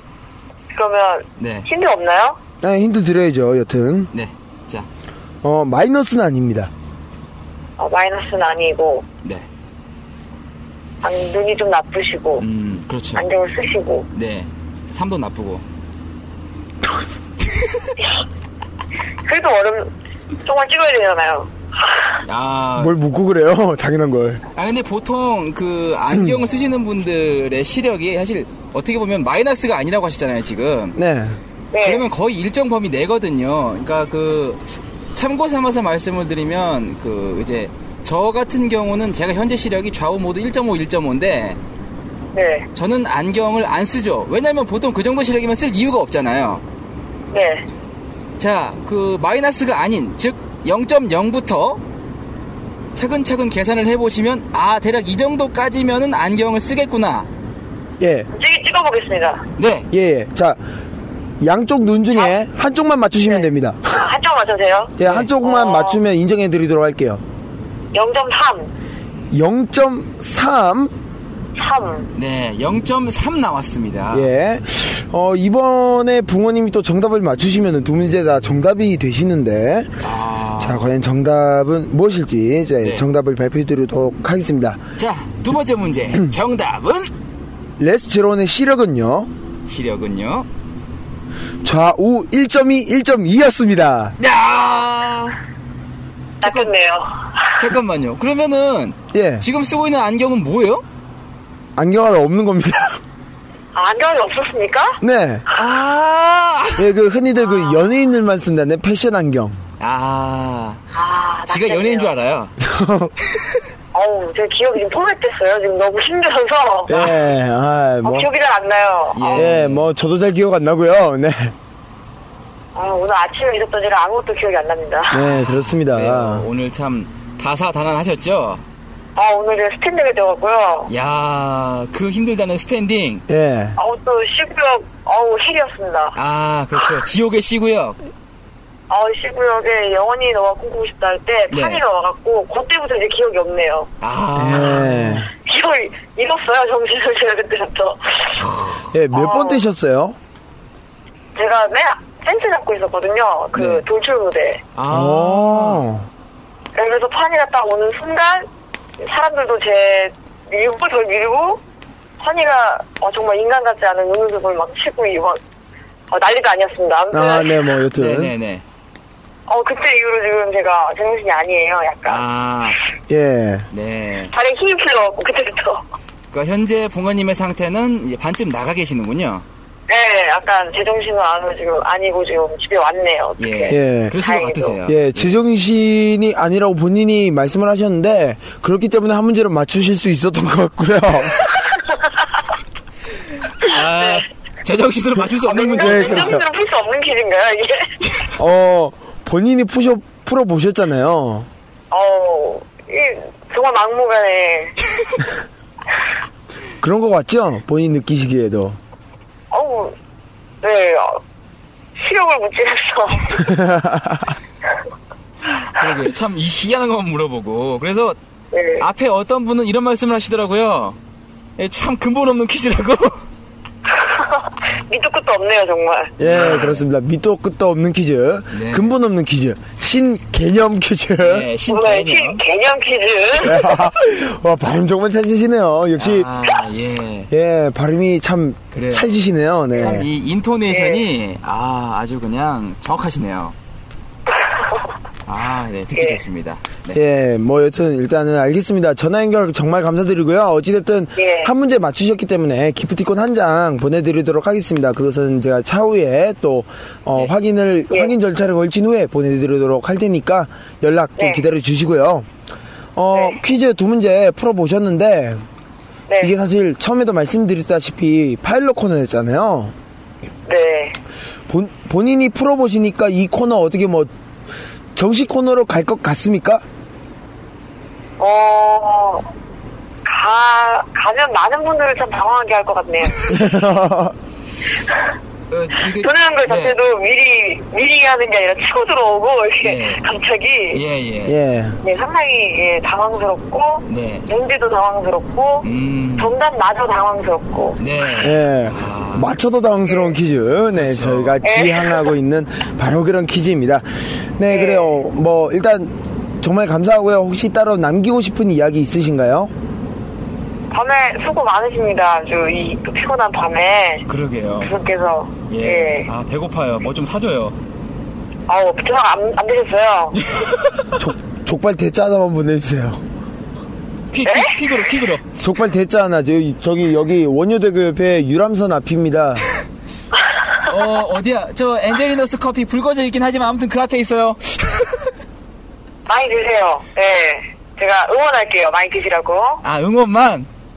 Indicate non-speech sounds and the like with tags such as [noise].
그러면 네. 힌트 없나요? 아, 힌트 드려야죠. 여튼. 네. 자, 어 마이너스는 아닙니다. 어, 마이너스는 아니고. 네. 안, 눈이 좀 나쁘시고. 음, 그렇죠. 안경을 쓰시고. 네. 삶도 나쁘고. 그래도 얼음 조금만 찍어야 되잖아요. 아. 뭘 묻고 그래요? [laughs] 당연한 걸. 아, 근데 보통 그 안경을 쓰시는 분들의 시력이 사실 어떻게 보면 마이너스가 아니라고 하시잖아요, 지금. 네. 그러면 거의 일정 범위 내거든요. 그러니까 그 참고 삼아서 말씀을 드리면 그 이제 저 같은 경우는 제가 현재 시력이 좌우 모두 1.5, 1.5인데 네. 저는 안경을 안 쓰죠. 왜냐면 보통 그 정도 시력이면 쓸 이유가 없잖아요. 네. 자, 그 마이너스가 아닌 즉 0.0부터 차근차근 계산을 해보시면 아 대략 이 정도까지면은 안경을 쓰겠구나. 예. 찍, 찍어보겠습니다. 네. 예. 예. 자 양쪽 눈 중에 한쪽만 맞추시면 됩니다. 아, 한쪽 맞으세요? 예, 한쪽만 맞추면 인정해드리도록 할게요. 0.3. 0.3. 3. 네, 0.3 나왔습니다. 예. 어, 이번에 부모님이 또 정답을 맞추시면 두 문제 다 정답이 되시는데. 자, 과연 정답은 무엇일지 이제 아. 네. 정답을 발표해 드리도록 하겠습니다. 자, 두 번째 문제. 정답은 레스 제로원의 시력은요. 시력은요. 좌우 1.2, 1.2였습니다. 야! 나쁘네요. 잠깐만요. 그러면은 예. 지금 쓰고 있는 안경은 뭐예요? 안경알 없는 겁니다. [laughs] 아, 안경이 없었습니까? 네. 아, 예, 그 흔히들 그 연예인들만 쓴다는 패션 안경. 아. 지가 연예인 줄 알아요. 어우, 제 기억이 지금 포맷됐어요. 지금 너무 힘들어서. 예, 아, 어, 뭐. 기억이 잘 안 나요. 예, 뭐 저도 잘 기억 안 나고요. 네, 아, 오늘 아침에 있었던 일은 아무것도 기억이 안 납니다. 네 그렇습니다. 오늘 참 다사다난하셨죠? 아, 오늘은 스탠딩이 되었고요. 야, 그 힘들다는 스탠딩. 예. 어우, 또 시구역, 어우, 힐이었습니다. 아, 그렇죠. 지옥의 시구역. 어우, 아, 시구역에 영원히 너와 꿈꾸고 싶다 할 때, 네. 판이 나와갖고, 그때부터 이제 기억이 없네요. 아. 예, 기억이 잃었어요, 정신을 제가 그때부터. 예, 몇 번 뜨셨어요? 제가 맨 센스 잡고 있었거든요. 그 네. 돌출 무대. 아. 오. 그래서 판이가 딱 오는 순간 사람들도 제 밀고 저 밀고 환희가 어, 정말 인간 같지 않은 눈웃음을 막 치고 이막 어, 난리도 아니었습니다. 아무튼 아, 네, 뭐 여튼. 네네네. 어 그때 이후로 지금 제가 정신이 아니에요. 약간 아. 예. 네. 발에 힘이 풀려갖고 그때부터 [laughs] 그러니까 현재 붕어님의 상태는 이제 반쯤 나가 계시는군요. 네 약간 제정신은 아니, 지금 아니고 지금 집에 왔네요. 예. 예. 그러신 것 같으세요. 예, 지정신이 아니라고 본인이 말씀을 하셨는데 그렇기 때문에 한 문제를 맞추실 수 있었던 것 같고요. 아, 제정신으로 맞출 수 없는 문제. 네, 정신으로 그렇죠. 풀 수 없는 길인가요 이게? 어, 본인이 푸셔 풀어 보셨잖아요. 어, 이 정말 막무가내. 그런 것 네. 같죠? 본인 느끼시기에도. 어우, 네, 어, 시력을 못 지냈어. 그러게 참 이- 희한한 것만 물어보고 그래서 앞에 어떤 분은 이런 말씀을 하시더라고요. 예, 참 근본 없는 퀴즈라고. 아. 밑도 끝도 없네요 어, 정말. 예, 그렇습니다. 밑도 끝도 없는 퀴즈, 네. 근본 없는 퀴즈, 신 개념 퀴즈. 예, 정말 퀴- 개념 네. 퀴즈. [laughs] 와, 발음 정말 찰지시네요. 역시. 아, 예. 예, 발음이 참 그래요. 찰지시네요. 네. 참 이 인토네이션이 아 아주 그냥 [laughs] 정확하시네요. 아, 네 듣기 좋습니다. 네. 예, 뭐 여튼 일단은 알겠습니다. 전화 연결 정말 감사드리고요. 어찌됐든 한 문제 맞추셨기 때문에 기프티콘 한 장 보내드리도록 하겠습니다. 그것은 제가 차후에 또 어, 확인을 확인 절차를 걸친 후에 보내드리도록 할 테니까 연락 좀 기다려 주시고요. 어 퀴즈 두 문제 풀어 보셨는데 이게 사실 처음에도 말씀드렸다시피 파일럿 코너였잖아요. 네. 본 본인이 풀어 보시니까 이 코너 어떻게 뭐 정식 코너로 갈 것 같습니까? 어, 가, 가면 많은 분들을 참 당황하게 할 것 [laughs] 같네요. 어, 도전한 네. 걸 자체도 미리, 미리 하는 게 아니라 치고 들어오고, 이렇게 갑자기. 네. 예. 예. 네, 상당히 예, 당황스럽고, 네. 음. 문제도 당황스럽고, 정답마저 당황스럽고. 네. 예. 맞춰도 당황스러운 퀴즈. 네, 저희가 네. 지향하고 있는 바로 그런 퀴즈입니다. 네, 그래요. 뭐, 일단 정말 감사하고요. 혹시 따로 남기고 싶은 이야기 있으신가요? 밤에 수고 많으십니다. 아주 이또 피곤한 밤에. 그러게요. 분께서. 예. 예. 아 배고파요. 뭐 좀 사줘요. 아우, 저랑 안, 안 되셨어요. 족발 대짜 하나만 보내주세요. 퀵, 퀵, 퀵으로, 퀵으로. 족발 대짜 하나. 저기, 저기, 여기 원효대교 옆에 유람선 앞입니다. 어 어디야? 저 엔젤리너스 커피 붉어져 있긴 하지만 아무튼 그 앞에 있어요. 많이 드세요. 예. 제가 응원할게요. 많이 드시라고. 아 응원만.